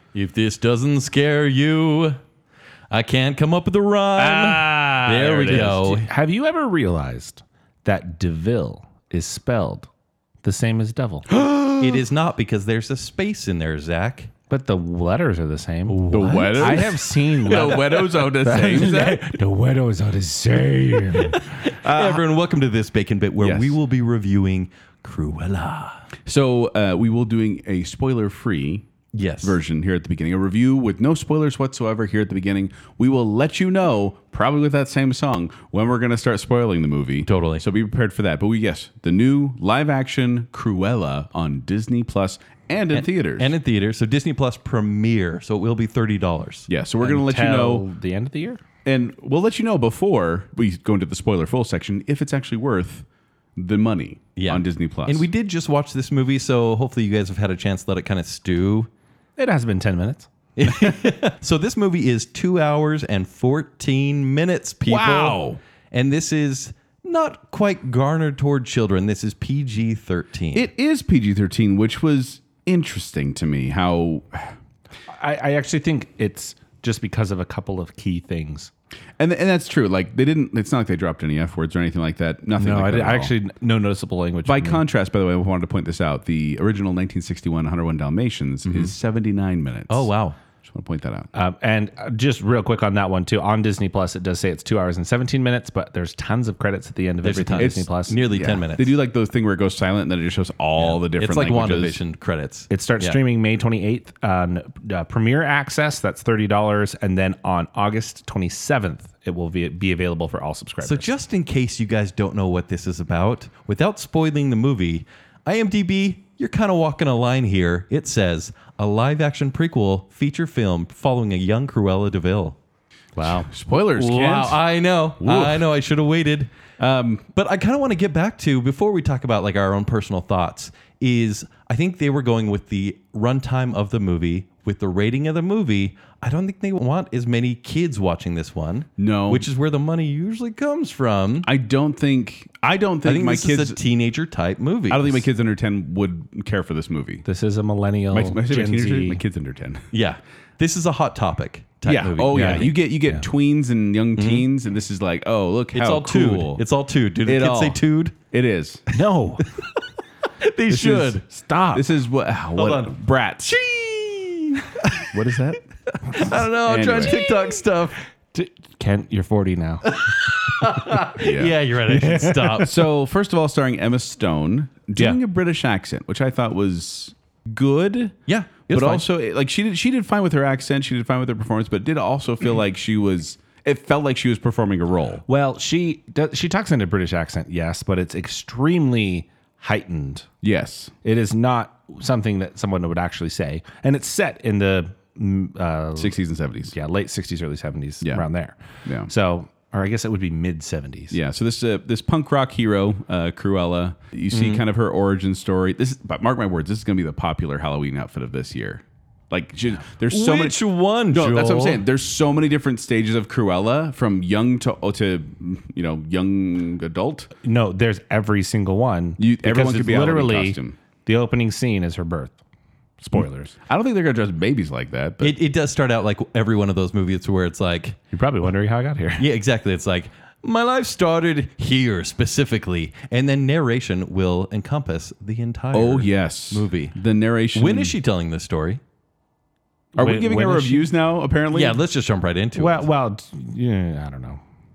If this doesn't scare you, I can't come up with a rhyme. Ah, there we it is. go. Have you ever realized that Deville is spelled the same as devil, it is not because there's a space in there, Zach. but the letters are the same? The weather. I have seen letters. Wedos are the same. Zach. the widows are the same. hey, everyone, welcome to this Bacon Bit where Yes. we will be reviewing Cruella. So uh, we will doing a spoiler-free Yes. version here at the beginning, a review with no spoilers whatsoever here at the beginning. We will let you know, probably with that same song, when we're going to start spoiling the movie. Totally. So be prepared for that. But we, yes, the new live-action Cruella on Disney Plus and in theaters. And in theaters. So Disney Plus premiere. So it will be $30. yeah, so we're going to let you know Till the end of the year. And we'll let you know before we go into the spoiler full section if it's actually worth the money Yeah. on Disney Plus. And we did just watch this movie, so hopefully you guys have had a chance to let it kind of stew. It has been ten minutes. So this movie is two hours and 14 minutes, people. Wow. And this is not quite garnered toward children. This is PG 13. it is PG thirteen, which was interesting to me. How I, I actually think it's just because of a couple of key things. and and that's true. Like they didn't. It's not like they dropped any f words or anything like that. Nothing. No, like I, that did, at I all. actually no noticeable language. By Mm. for me. contrast, by the way, I wanted to point this out. The original 1961 101 Dalmatians is 79 minutes. Mm-hmm. oh, wow. Just want to point that out. Um, and uh, just real quick on that one too. On Disney Plus, it does say it's two hours and seventeen minutes, but there's tons of credits at the end of every ton. Disney It's Plus. Nearly Yeah. 10 minutes. They do like those thing where it goes silent and then it just shows all the different. it's like languages. WandaVision credits. it starts Yeah. streaming May 28th on uh, Premier Access. That's thirty dollars, and then on August 27th, it will be, be available for all subscribers. So, just in case you guys don't know what this is about, without spoiling the movie, IMDb, you're kind of walking a line here. It says a live action prequel feature film following a young Cruella DeVille. wow. Spoilers, Wow, kids. I know. I know. I should have waited. Um, but I kind of want to get back to before we talk about like our own personal thoughts. Is I think they were going with the runtime of the movie with the rating of the movie. I don't think they want as many kids watching this one. No. which is where the money usually comes from. I don't think. I don't think, I think my this kids. is a teenager type movie. I don't think my kids under 10 would care for this movie. This is a millennial. My, my, my, Gen teenager- Z. my kids under 10. Yeah, this is a hot topic type movie. Oh, I yeah. think. You get you get tweens and young teens, and this is like, oh, look It's how all cool. tood. It's all tood. Do the It kids all. say tood? it is. No, They This is- should. stop. This is what. ah, what on. Brats. what is that? I don't know. I'm trying Anyway. TikTok stuff. D- Kent, you're 40 now. Yeah. you're right. I should stop. So first of all, starring Emma Stone doing Yeah. a British accent, which I thought was good. Yeah, but it was fine. also it- like she did she did fine with her accent, she did fine with her performance, but it did also feel like she was. It felt like she was performing a role. well, she does, she talks in a British accent, yes, but it's extremely heightened. Yes. It is not something that someone would actually say, and it's set in the mm, uh, 60s and 70s. yeah late 60s, early 70s, Yeah. around there. Yeah. So, or I guess it would be mid 70s. Yeah, so this uh, this punk rock hero, uh, Cruella, you Mm-hmm. see kind of her origin story. This, but mark my words, this is going to be the popular Halloween outfit of this year. Like, ju- there's so Which many. one? No, that's what I'm Joel? saying. There's so many different stages of Cruella, from young to oh, to you know young adult. No, there's every single one. You- everyone because could it's be a Halloween literally costume. the opening scene is her birth. Spoilers. I don't think they're going to dress babies like that. But It, it does start out like every one of those movies where it's like, You're probably wondering how I got here. yeah, exactly. It's like my life started here specifically, and then narration will encompass the entire. oh yes, movie. the narration. When is she telling this story? Are we When- giving when her is she- reviews now? Apparently, Yeah, let's just jump right into it. Well, well, t- yeah, I don't know.